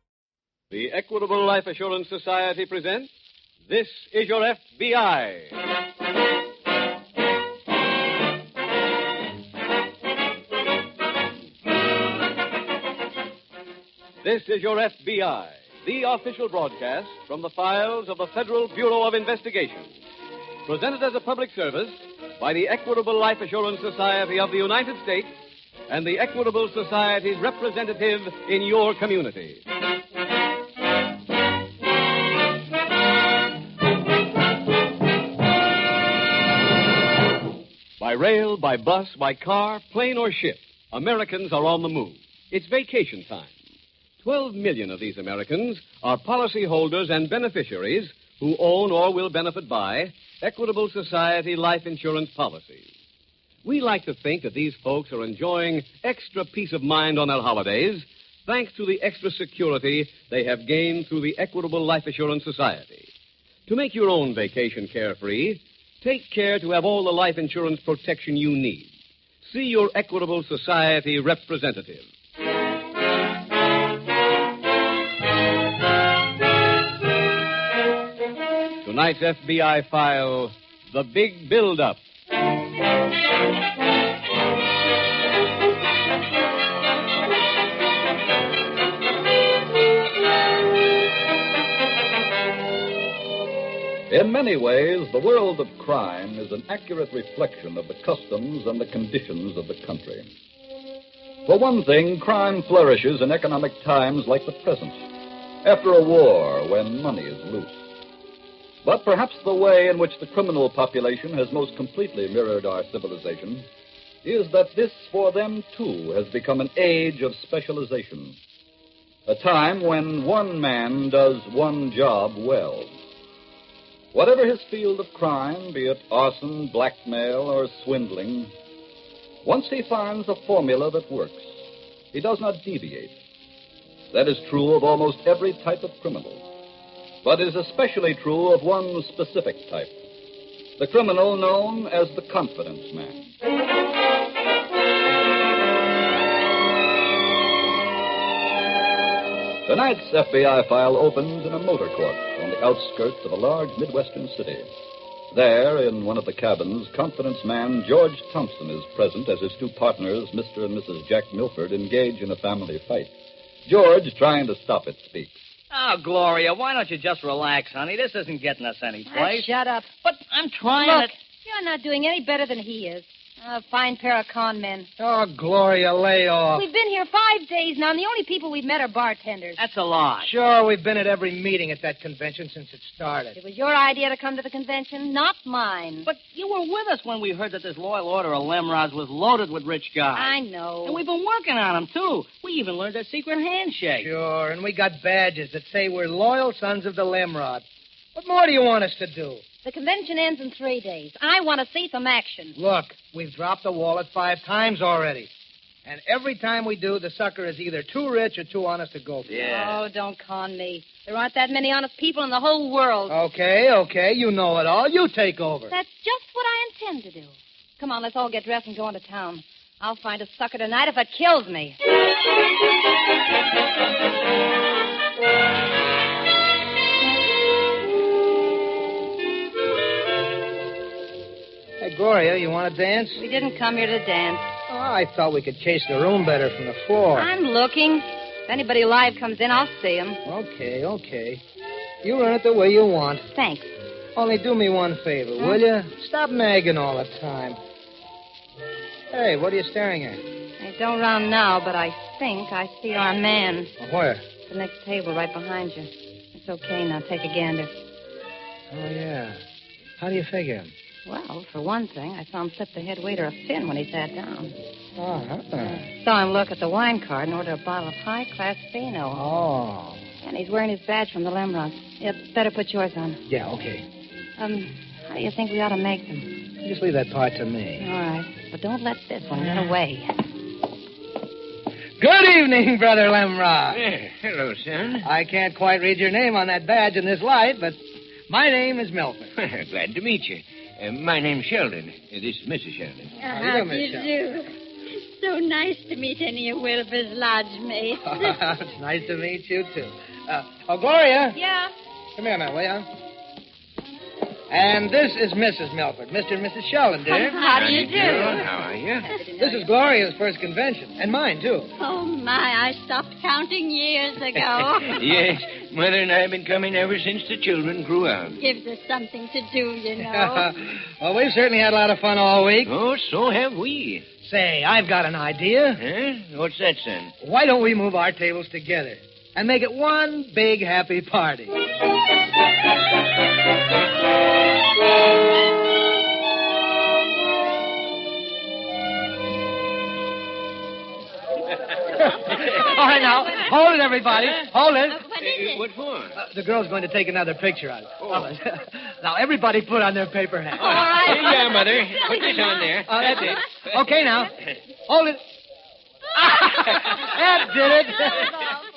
The Equitable Life Assurance Society presents This is Your FBI. This is Your FBI, the official broadcast from the files of the Federal Bureau of Investigation. Presented as a public service by the Equitable Life Assurance Society of the United States and the Equitable Society's representative in your community. By rail, by bus, by car, plane, or ship, Americans are on the move. It's vacation time. Twelve million of these Americans are policyholders and beneficiaries who own or will benefit by Equitable Society life insurance policies. We like to think that these folks are enjoying extra peace of mind on their holidays thanks to the extra security they have gained through the Equitable Life Assurance Society. To make your own vacation carefree, take care to have all the life insurance protection you need. See your Equitable Society representative. Tonight's FBI file The Big Build-Up. In many ways, the world of crime is an accurate reflection of the customs and the conditions of the country. For one thing, crime flourishes in economic times like the present, after a war when money is loose. But perhaps the way in which the criminal population has most completely mirrored our civilization is that this, for them too, has become an age of specialization, a time when one man does one job well. Whatever his field of crime, be it arson, blackmail, or swindling, once he finds a formula that works, he does not deviate. That is true of almost every type of criminal, but is especially true of one specific type the criminal known as the confidence man. Tonight's FBI file opens in a motor court on the outskirts of a large Midwestern city. There, in one of the cabins, confidence man George Thompson is present as his two partners, Mr. and Mrs. Jack Milford, engage in a family fight. George, trying to stop it, speaks. Oh, Gloria, why don't you just relax, honey? This isn't getting us anyplace. shut up. But I'm trying Look, to. you're not doing any better than he is. A fine pair of con men. Oh, Gloria, lay off. We've been here five days now, and the only people we've met are bartenders. That's a lie. Sure, we've been at every meeting at that convention since it started. It was your idea to come to the convention, not mine. But you were with us when we heard that this Loyal Order of Lemrods was loaded with rich guys. I know. And we've been working on them, too. We even learned their secret handshake. Sure, and we got badges that say we're loyal sons of the Lemrod. What more do you want us to do? The convention ends in three days. I want to see some action. Look, we've dropped the wallet five times already. And every time we do, the sucker is either too rich or too honest to go for it. Yeah. Oh, don't con me. There aren't that many honest people in the whole world. Okay, okay, you know it all. You take over. That's just what I intend to do. Come on, let's all get dressed and go into town. I'll find a sucker tonight if it kills me. Hey, Gloria, you want to dance? We didn't come here to dance. Oh, I thought we could chase the room better from the floor. I'm looking. If anybody alive comes in, I'll see him. Okay, okay. You run it the way you want. Thanks. Only do me one favor, Huh? will you? Stop nagging all the time. Hey, what are you staring at? I don't round now, but I think I see our man. Well, Where? The next table right behind you. It's okay now. Take a gander. Oh, yeah. How do you figure him? Well, for one thing, I saw him flip the head waiter a fin when he sat down. Oh, huh. Saw him look at the wine card and order a bottle of high class Fino. oh. And He's wearing his badge from the Lemros. You'd better put yours on. Yeah, okay. Um, how do you think we ought to make them? Just leave that part to All me. right. But don't let this one get away. Good evening, Brother Lemra. hello, son. I can't quite read your name on that badge in this light, but my name is Milton. Glad to meet you. Uh, my name's Sheldon. Uh, this is Mrs. Sheldon. Uh-huh. How do you do, Miss do? So nice to meet any of Wilbur's lodge mates. it's nice to meet you, too. Uh, oh, Gloria. yeah. Come here now, will ya? And this is Mrs. Melford, Mr. and Mrs. Sheldon, dear. How do you do? How are you? This is Gloria's first convention, and mine, too. Oh, my, I stopped counting years ago. yes, Mother and I have been coming ever since the children grew up. Gives us something to do, you know. well, we've certainly had a lot of fun all week. Oh, so have we. Say, I've got an idea. Huh? What's that, son? Why don't we move our tables together and make it one big happy party? All right, now, hold it, everybody. Hold it. what is Uh, it? what for? Uh, the girl's going to take another picture of it. Fellas, now, everybody put on their paper hats. All right. Here you are, Mother. Put this on there. Uh, That's it. Okay, now. Hold it. that did That was it. awful.